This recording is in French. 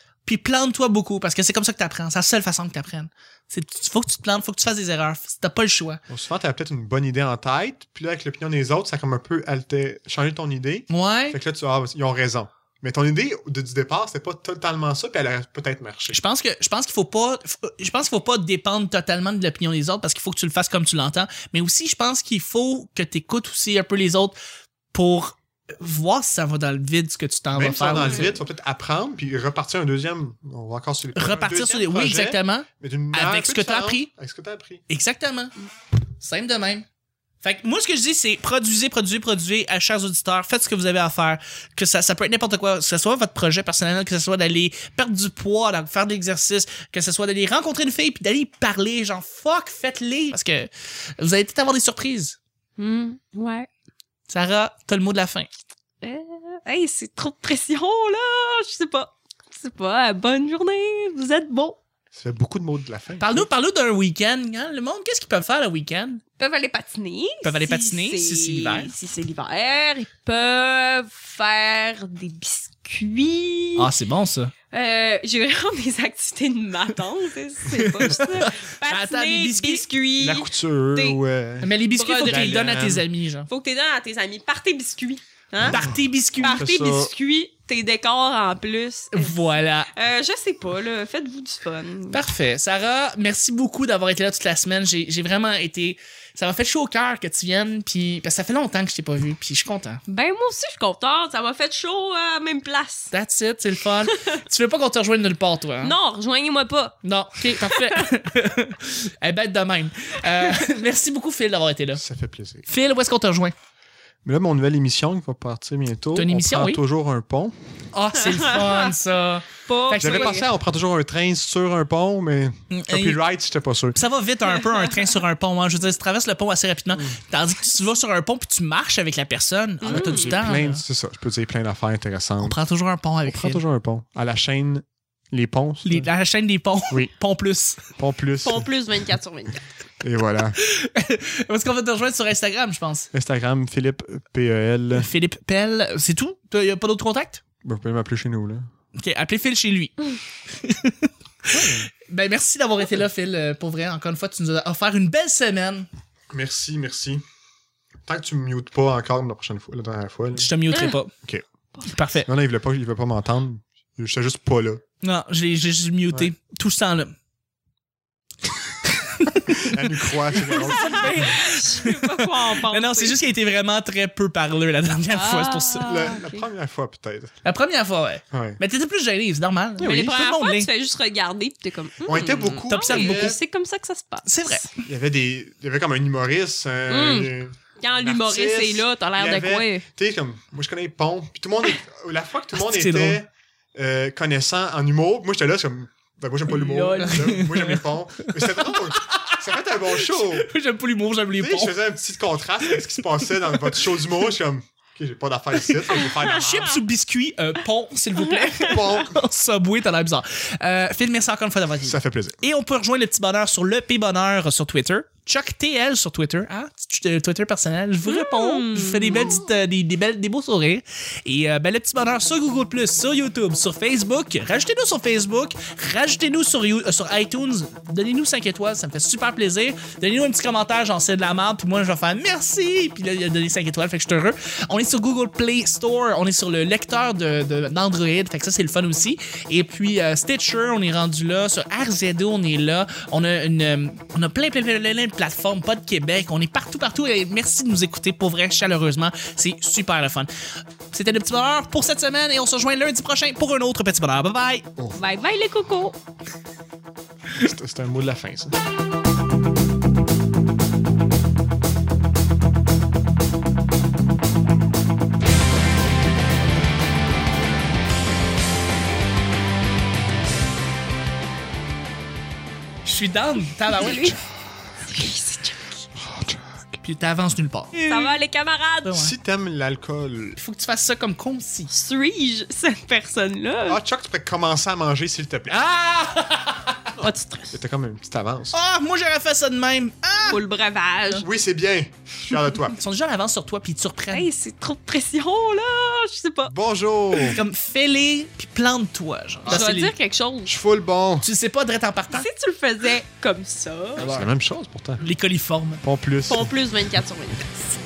Puis plante-toi beaucoup, parce que c'est comme ça que t'apprends. C'est la seule façon que t'apprennes. C'est tu- faut que tu te plantes, faut que tu fasses des erreurs. T'as pas le choix. Bon, souvent, t'as peut-être une bonne idée en tête. Puis là, avec l'opinion des autres, ça a comme un peu alter... changé ton idée. Ouais. Fait que là, tu ah, ils ont raison. Mais ton idée de- du départ, c'était pas totalement ça, puis elle aurait peut-être marché. Je pense que je pense qu'il faut pas faut- je pense qu'il faut pas dépendre totalement de l'opinion des autres parce qu'il faut que tu le fasses comme tu l'entends, mais aussi je pense qu'il faut que tu écoutes aussi un peu les autres pour voir si ça va dans le vide ce que tu t'en vas Même si faire. dans le Ouais. vide, tu vas peut-être apprendre, puis repartir un deuxième. On va encore sur les repartir un sur les oui deuxième projet, exactement mais d'une manière Avec un ce peu que t'as différente, appris. Avec ce que t'as appris. exactement simple de même fait que moi ce que je dis c'est produisez produisez produisez à chers auditeurs faites ce que vous avez à faire que ça ça peut être n'importe quoi que ce soit votre projet personnel que ce soit d'aller perdre du poids d'aller faire de l'exercice que ce soit d'aller rencontrer une fille puis d'aller y parler genre fuck faites-les parce que vous allez peut-être avoir des surprises Hmm, ouais. Sarah t'as le mot de la fin Hey, c'est trop de pression là, je sais pas. Je sais pas, Euh, bonne journée, vous êtes bons. Ça fait beaucoup de mots de la fin. parle-nous parle-nous d'un week-end hein, le monde qu'est-ce qu'ils peuvent faire le week-end Ils peuvent aller patiner. Ils peuvent aller patiner, si c'est l'hiver. Si c'est l'hiver, ils peuvent faire des biscuits. Ah, c'est bon ça Euh, j'ai vraiment des activités de ma tante, c'est- c'est pas ça. Attends, Patiner, des biscuits. biscuits. La couture, T'es- ouais. mais les biscuits faut que tu les Broderie. donnes à tes amis genre Faut que t'es donnes à tes amis. Partez biscuits. Hein? partez biscuits Partez ça. biscuits, tes décors en plus. Voilà. Euh, je sais pas, là. Faites-vous du fun. Parfait. Sarah, merci beaucoup d'avoir été là toute la semaine. J'ai j'ai vraiment été. Ça m'a fait chaud au cœur que tu viennes, puis parce que ça fait longtemps que je t'ai pas vu, puis je suis content. Ben, moi aussi, je suis contente. Ça m'a fait chaud à la même place. That's it, c'est le fun. tu veux pas qu'on te rejoigne nulle part, toi? hein? Non, rejoignez-moi pas. Non, ok, parfait. Elle est bête de même. Euh, merci beaucoup, Phil, d'avoir été là. Ça fait plaisir. Phil, où est-ce qu'on te rejoint? Mais là, mon nouvelle émission qui va partir bientôt. T'as une émission, on prend oui? toujours un pont. Ah, c'est le fun, ça. Pas. Fait que J'avais Oui. pensé à on prend toujours un train sur un pont, mais copyright, j'étais pas sûr. Ça va vite un peu un train sur un pont. hein. Je veux dire, tu traverses le pont assez rapidement. Mm. Tandis que tu vas sur un pont puis tu marches avec la personne. Ah, là, t'as du J'ai temps. plein- là. C'est ça, je peux dire plein d'affaires On intéressantes. prend toujours un pont On avec prend Phil. toujours un pont. À la chaîne, les ponts. c'est- Les- la chaîne des ponts. Oui. Pont plus. Pont plus. Font plus 24 sur 24. Et voilà. Parce qu'on va te rejoindre sur Instagram, je pense. Instagram, Philippe E PEL. Philippe Pell, c'est tout? Il n'y a pas d'autres contacts? Vous pouvez m'appeler chez nous, là. OK, appelez Phil chez lui. Mm. ben, merci d'avoir été là, Phil. Euh, Pour vrai, encore une fois, tu nous as offert une belle semaine. Merci, merci. Tant que tu me mutes pas encore la prochaine fois, la dernière fois. là. Je te muterai pas. OK. Parfait. Non, non, il voulait pas, il veut pas m'entendre. J'étais juste pas là. Non, je l'ai je l'ai juste muté. Tout ce temps-là. Elle nous croit, c'est drôle. je sais pas quoi en penser. Mais non, c'est juste qu'il a été vraiment très peu parleux la dernière fois, c'est pour ça. Ah, La, la ok. première fois, peut-être. La première fois, ouais. Ouais. Mais t'étais plus gêné, c'est normal. Mais les Tout premières le monde fois, l'est. tu fais juste regarder, puis t'es comme. On hmm, était beaucoup. T'observes mais beaucoup. C'est comme ça que ça se passe. C'est vrai. Il y avait des. Il y avait comme un humoriste. un- Quand Un l'humoriste est artiste, là, t'as il y l'air de avait- quoi? Tu sais, comme. Moi, je connais Pont. Puis tout le monde. est- la fois que tout le monde Ah, c'est était euh, connaissant en humour, moi, j'étais là, c'est comme. Ben, moi, j'aime pas l'humour. Lol. là. Moi, j'aime les ponts. Mais c'était drôle. Ça fait un bon show. J'aime pas l'humour, j'aime les Tu sais, je ponts. faisais un petit contraste avec ce qui se passait dans votre show d'humour. Je suis comme, OK, j'ai pas d'affaires ici, fait que je vais Ah. faire de la Chips ou biscuits, euh, pont, s'il vous plaît. Bon, Subway, t'as l'air bizarre. Euh, Phil, merci encore une fois d'avoir été là. ça fait plaisir. Et on peut rejoindre le petit bonheur sur le P Bonheur sur Twitter. Chuck TL sur Twitter, hein, petit, euh, Twitter personnel. Je vous réponds, je vous fais des belles petites, euh, des, des belles, des beaux sourires. Et euh, ben, le petit bonheur sur Google sur YouTube, sur Facebook. Rajoutez-nous sur Facebook, rajoutez-nous sur, You- euh, sur iTunes. Donnez-nous 5 étoiles, ça me fait super plaisir. Donnez-nous un petit commentaire, genre c'est de la merde, puis moi je vais faire merci. Puis là, il a donné 5 étoiles, fait que je suis heureux. On est sur Google Play Store, on est sur le lecteur de- de- d'Android, fait que ça c'est le fun aussi. Et puis euh, Stitcher, on est rendu là. Sur RZO, on est là. On a, une, euh, on a plein, plein, plein, plein, plein de plateformes, pas de Québec. On est partout, partout. Et merci de nous écouter pour vrai, chaleureusement. C'est super le fun. C'était le petit bonheur pour cette semaine et on se rejoint lundi prochain pour un autre petit bonheur. Bye bye! Bye bye les cocos! C'est c'est un mot de la fin, ça. Je suis down, tabarouette. Puis t'avances nulle part. Ça va les camarades? Ouais. Si t'aimes l'alcool. Faut que tu fasses ça comme con si. Suis-je cette personne-là? Ah, Chuck, tu peux commencer à manger, s'il te plaît. Ah! Pas de stress. T'as comme une petite avance. Ah, moi j'aurais fait ça de même. Ah! Pour le breuvage. Oui, c'est bien. Je suis fier de toi. Ils sont déjà en avance sur toi puis ils te surprennent. Hey, c'est trop de pression là! Je sais pas. Bonjour. Comme fais-les puis plante-toi. Genre. Je Dans vais les- dire quelque chose. Je fous le bon. Tu sais pas, direct en partant. Si tu le faisais comme ça, C'est la même chose, pourtant. Les coliformes. Pas en plus. pas plus 24 sur 24.